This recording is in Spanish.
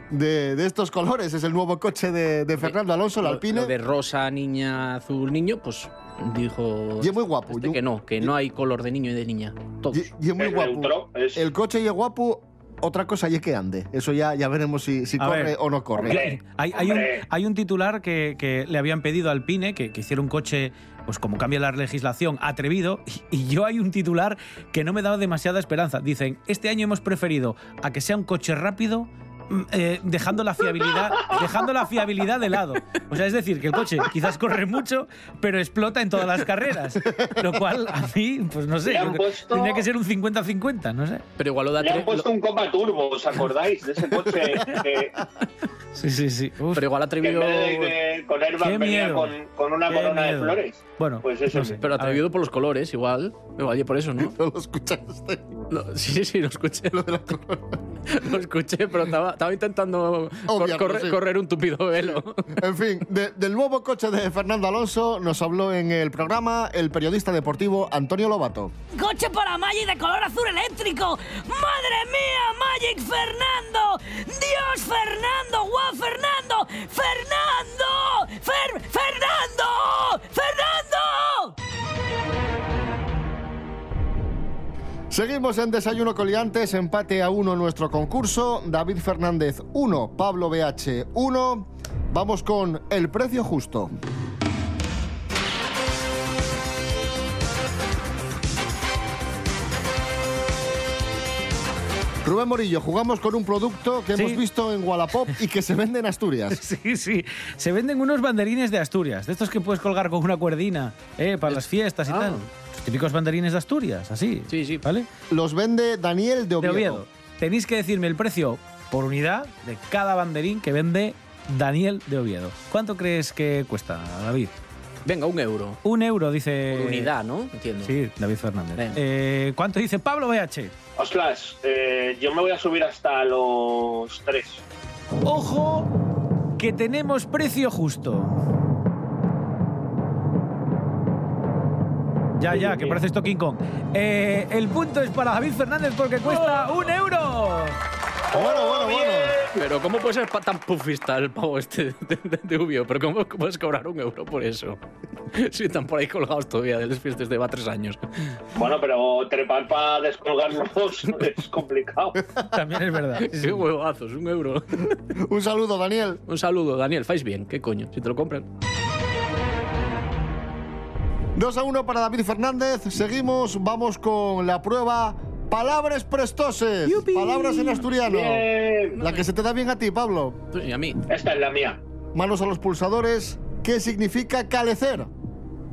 de- de estos colores es el nuevo coche de, de Fernando Alonso, el Lo- Alpine. lo de rosa, niña, azul, niño, pues dijo. Y es muy guapo. este Y- que no, que no hay color de niño y de niña. Todos. Y, y es muy Es guapo. neutro, es- El coche y es guapo, otra cosa y es que ande. Eso ya, ya veremos si, si A corre ver. o no corre. Hombre, Hay, hay un, hombre. hay un titular que, que le habían pedido al PINE que, que hiciera un coche, pues como cambia la legislación, atrevido. Y, y yo hay un titular que no me da demasiada esperanza. Dicen, este año hemos preferido a que sea un coche rápido. mm, eh, dejando la fiabilidad dejando la fiabilidad de lado o sea es decir que el coche quizás corre mucho pero explota en todas las carreras lo cual a mí pues no sé Le han yo creo- puesto- tendría que ser un 50-50 no sé Pero igual lo da Le tres- han puesto lo- un coma turbo, ¿os acordáis? De ese coche que, Sí, sí, sí. Uf. Pero igual atrevido. Que en vez de que con Qué Airbag venía miedo. con, con una Qué corona de miedo. flores. Bueno, pues eso no sí. sé. Pero A ver. atrevido por los colores, igual. Me valía por eso, ¿no? No lo este. escuchaste. No, sí, sí, lo escuché. Lo escuché, pero estaba, estaba intentando cor- Obviarlo, correr, sí. correr un tupido velo. En fin, de- del nuevo coche de Fernando Alonso nos habló en el programa el periodista deportivo Antonio Lobato. Coche para Magic de color azul eléctrico. ¡Madre mía, Magic Fernando! ¡Dios, Fernando! ¡Guau, Fernando! ¡Fernando! ¡Fer- ¡Fernando! ¡Fernando! Seguimos en Desayuno Coliantes, empate a uno nuestro concurso. David Fernández 1, Pablo BH 1. Vamos con el precio justo. Rubén Morillo, jugamos con un producto que Sí. hemos visto en Wallapop y que se vende en Asturias. Sí, sí. Se venden unos banderines de Asturias, de estos que puedes colgar con una cuerdina eh, para las fiestas y Ah. tal. Los típicos banderines de Asturias, así. Sí, sí. ¿Vale? Los vende Daniel de De Oviedo. Oviedo. Tenéis que decirme el precio por unidad de cada banderín que vende Daniel de Oviedo. ¿Cuánto crees que cuesta, David? Venga, un euro. Un euro, dice. Por unidad, ¿no? Entiendo. Sí, David Fernández. Venga. Eh, ¿Cuánto dice Pablo BH? Ostras, eh, yo me voy a subir hasta los tres. Ojo, que tenemos precio justo. Ya, ya, que parece esto King Kong. Eh, el punto es para David Fernández porque cuesta un euro. Bueno, bueno, bueno. Pero ¿cómo puede ser pa- tan pufista el pavo este de, de, de Ubio? ¿Pero cómo puedes cobrar un euro por eso? Si están por ahí colgados todavía de las fiestas de va tres años. Bueno, pero trepar para descolgarlos es complicado. También es verdad. Qué huevazos, un euro. Un saludo, Daniel. Un saludo, Daniel. Fais bien, qué coño, si te lo compran. 2 a 1 para David Fernández. Seguimos, vamos con la prueba Palabras Prestoses. Palabras en asturiano. Bien. La que se te da bien a ti, Pablo. Tú Y a mí. Eh, Esta es la mía. Manos a los pulsadores. ¿Qué significa calecer?